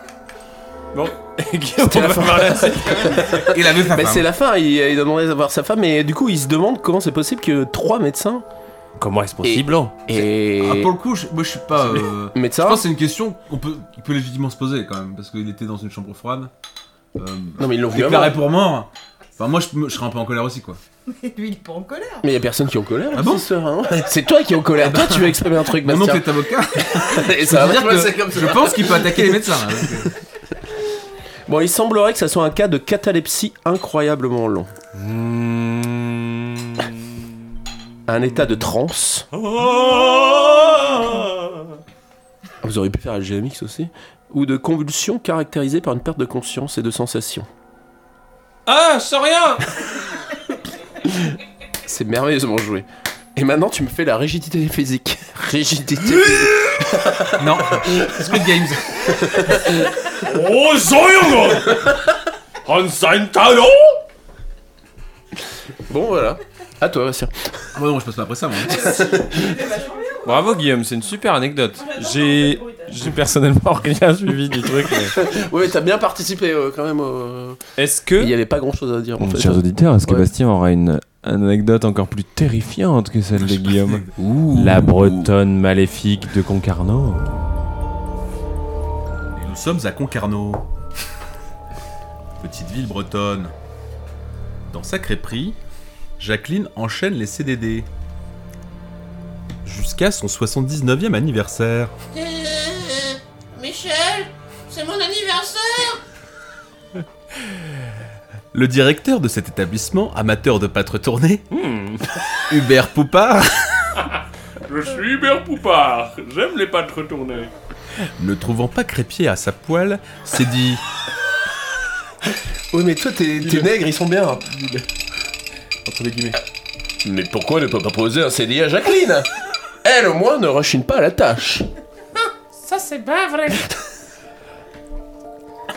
bon, Guillaume, on la va fin. parler assez. Il a vu sa Mais femme. Bah, c'est la fin, il, il a demandé d'avoir sa femme et du coup il se demande comment c'est possible que trois médecins. Comment est-ce possible Et. Ah, pour le coup, je, moi je suis pas. C'est- euh, Mais je ça pense que c'est une question qu'on peut, qu'il peut légitimement se poser quand même, parce qu'il était dans une chambre froide. Euh, Non, mais ils l'ont vu déclaré avant. pour mort. Enfin, moi je, je serais un peu en colère aussi quoi. Mais lui, il est pas en colère. Mais y a personne qui est en colère. Ah bon C'est toi qui es en colère. Toi tu veux exprimer Bah, un truc. Mon Bastien. oncle est avocat. Et ça veut va dire pas que passer comme ça. je pense qu'il peut attaquer les médecins. là, donc, euh. Bon, il semblerait que ça soit un cas de catalepsie incroyablement long. Un état de transe. Vous auriez pu faire LGMX aussi. Ou de convulsions caractérisées par une perte de conscience et de sensation. Ah, je sens rien C'est merveilleusement joué. Et maintenant, tu me fais la rigidité physique. Rigidité physique. non, Squid Games. Oh, Bon, voilà. À toi, Bastien. Moi Ah, bah non, je passe pas après ça, moi. Bravo, Guillaume, c'est une super anecdote. J'ai j'ai personnellement rien suivi du truc. mais- Oui, mais t'as bien participé euh, quand même. euh. Est-ce que. Il n'y avait pas grand chose à dire en fait. Chers auditeurs, est-ce que Ouais. Bastien aura une anecdote encore plus terrifiante que celle de Guillaume La bretonne maléfique de Concarneau. Et nous sommes à Concarneau. Petite ville bretonne. Dans sa crêperie, Jacqueline enchaîne les CDD. Jusqu'à son 79e anniversaire. Euh, Michel, c'est mon anniversaire Le directeur de cet établissement, amateur de pâtes retournées, Hubert Poupard, Je suis Hubert Poupard, j'aime les pattes retournées. ne trouvant pas crépier à sa poêle, s'est dit Oui, mais toi, t'es t'es nègre, ils sont bien. hein. Entre les guillemets. Mais pourquoi ne pas proposer un CDI à Jacqueline Elle, au moins, ne rechigne pas à la tâche. Ça, c'est pas vrai.